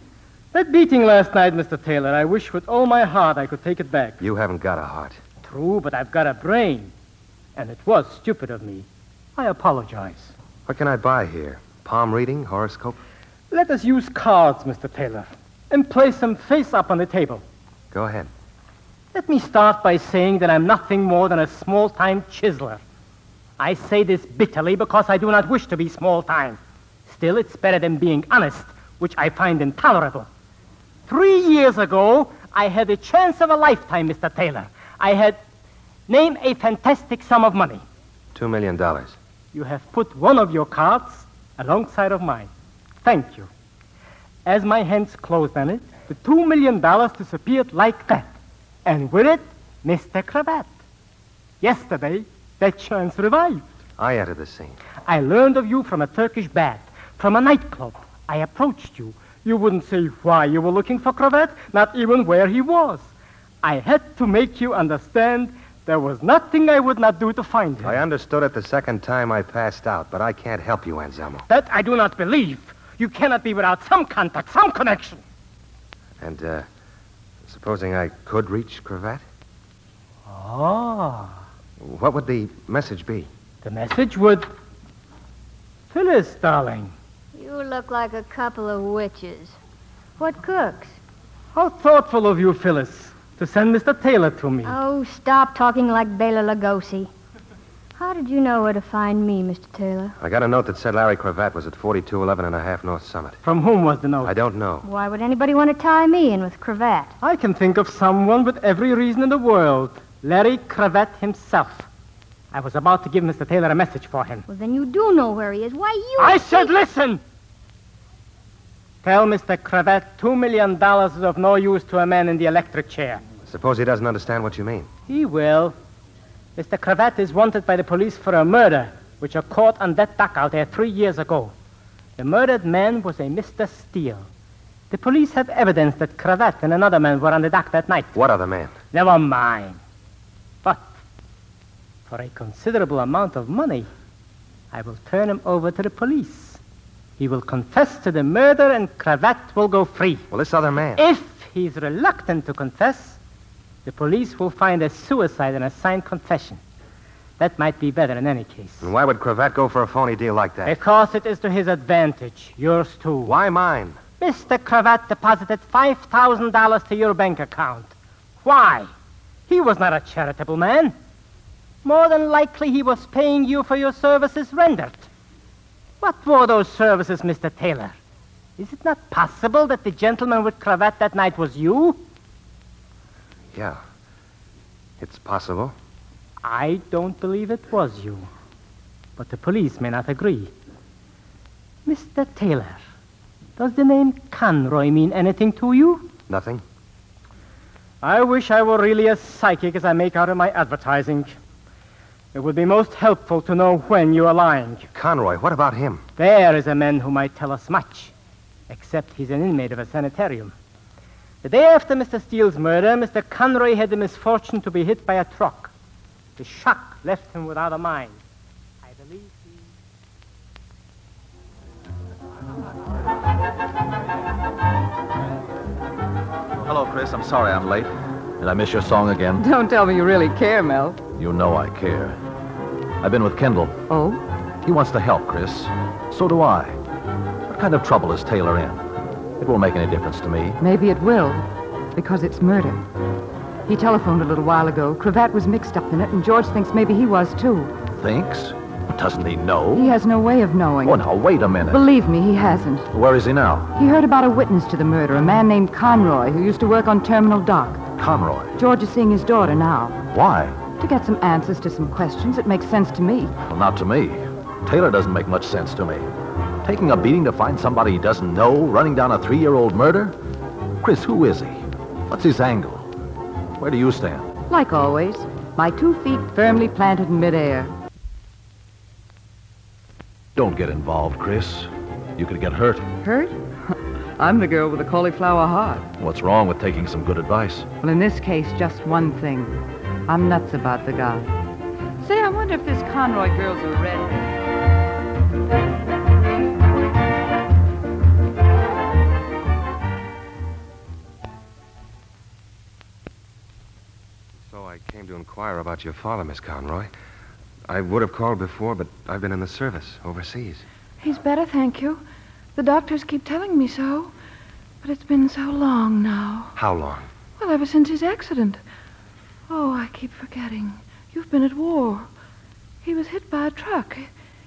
That beating last night, Mr. Taylor, I wish with all my heart I could take it back. You haven't got a heart. True, but I've got a brain. And it was stupid of me. I apologize. What can I buy here? Palm reading, horoscope? Let us use cards, Mr. Taylor, and place them face up on the table. Go ahead. Let me start by saying that I'm nothing more than a small time chiseler. I say this bitterly because I do not wish to be small time. Still, it's better than being honest, which I find intolerable. Three years ago, I had the chance of a lifetime, Mr. Taylor. I had. Name a fantastic sum of money. Two million dollars. You have put one of your cards alongside of mine. Thank you. As my hands closed on it, the two million dollars disappeared like that. And with it, Mr. Cravat. Yesterday, that chance revived. I entered the scene. I learned of you from a Turkish bath, from a nightclub. I approached you. You wouldn't say why you were looking for Cravat, not even where he was. I had to make you understand there was nothing I would not do to find him. I understood it the second time I passed out, but I can't help you, Anselmo. That I do not believe. You cannot be without some contact, some connection. And, uh, supposing I could reach Cravat? Ah. What would the message be? The message would. Phyllis, darling, You look like a couple of witches. What cooks? how thoughtful of you, Phyllis, to send Mr. Taylor to me. Oh, stop talking like Bela Lugosi. How did you know where to find me, Mr. Taylor? I got a note that said Larry Cravat was at 4211 and a half North Summit. From whom was the note? I don't know. Why would anybody want to tie me in with cravat? I can think of someone with every reason in the world Larry Cravat himself. I was about to give Mr. Taylor a message for him. Well, then you do know where he is. Why, you. I said, listen! Tell Mr. Cravat two million dollars is of no use to a man in the electric chair. Suppose he doesn't understand what you mean. He will. Mr. Cravat is wanted by the police for a murder, which occurred on that dock out there three years ago. The murdered man was a Mr. Steele. The police have evidence that Cravat and another man were on the dock that night. What other man? Never mind. But for a considerable amount of money, I will turn him over to the police. He will confess to the murder and Cravat will go free. Well, this other man. If he's reluctant to confess, the police will find a suicide and a signed confession. That might be better in any case. And why would Cravat go for a phony deal like that? Because it is to his advantage. Yours too. Why mine? Mr. Cravat deposited $5,000 to your bank account. Why? He was not a charitable man. More than likely, he was paying you for your services rendered. What were those services, Mr. Taylor? Is it not possible that the gentleman with cravat that night was you? Yeah. It's possible. I don't believe it was you. But the police may not agree. Mr. Taylor, does the name Conroy mean anything to you? Nothing. I wish I were really as psychic as I make out in my advertising. It would be most helpful to know when you are lying. Conroy, what about him? There is a man who might tell us much, except he's an inmate of a sanitarium. The day after Mr. Steele's murder, Mr. Conroy had the misfortune to be hit by a truck. The shock left him without a mind. I believe. Hello, Chris. I'm sorry I'm late. Did I miss your song again? Don't tell me you really care, Mel. You know I care. I've been with Kendall. Oh? He wants to help, Chris. So do I. What kind of trouble is Taylor in? It won't make any difference to me. Maybe it will, because it's murder. He telephoned a little while ago. Cravat was mixed up in it, and George thinks maybe he was too. Thinks? Doesn't he know? He has no way of knowing. Oh, now, wait a minute. Believe me, he hasn't. Where is he now? He heard about a witness to the murder, a man named Conroy, who used to work on Terminal Dock. Conroy. George is seeing his daughter now. Why? To get some answers to some questions, it makes sense to me. Well, not to me. Taylor doesn't make much sense to me. Taking a beating to find somebody he doesn't know, running down a three-year-old murder? Chris, who is he? What's his angle? Where do you stand? Like always, my two feet firmly planted in midair. Don't get involved, Chris. You could get hurt. Hurt? I'm the girl with the cauliflower heart. What's wrong with taking some good advice? Well, in this case, just one thing. I'm nuts about the guy. Say, I wonder if this Conroy girl's a redhead. So I came to inquire about your father, Miss Conroy. I would have called before, but I've been in the service overseas. He's better, thank you. The doctors keep telling me so. But it's been so long now. How long? Well, ever since his accident. Oh, I keep forgetting. You've been at war. He was hit by a truck.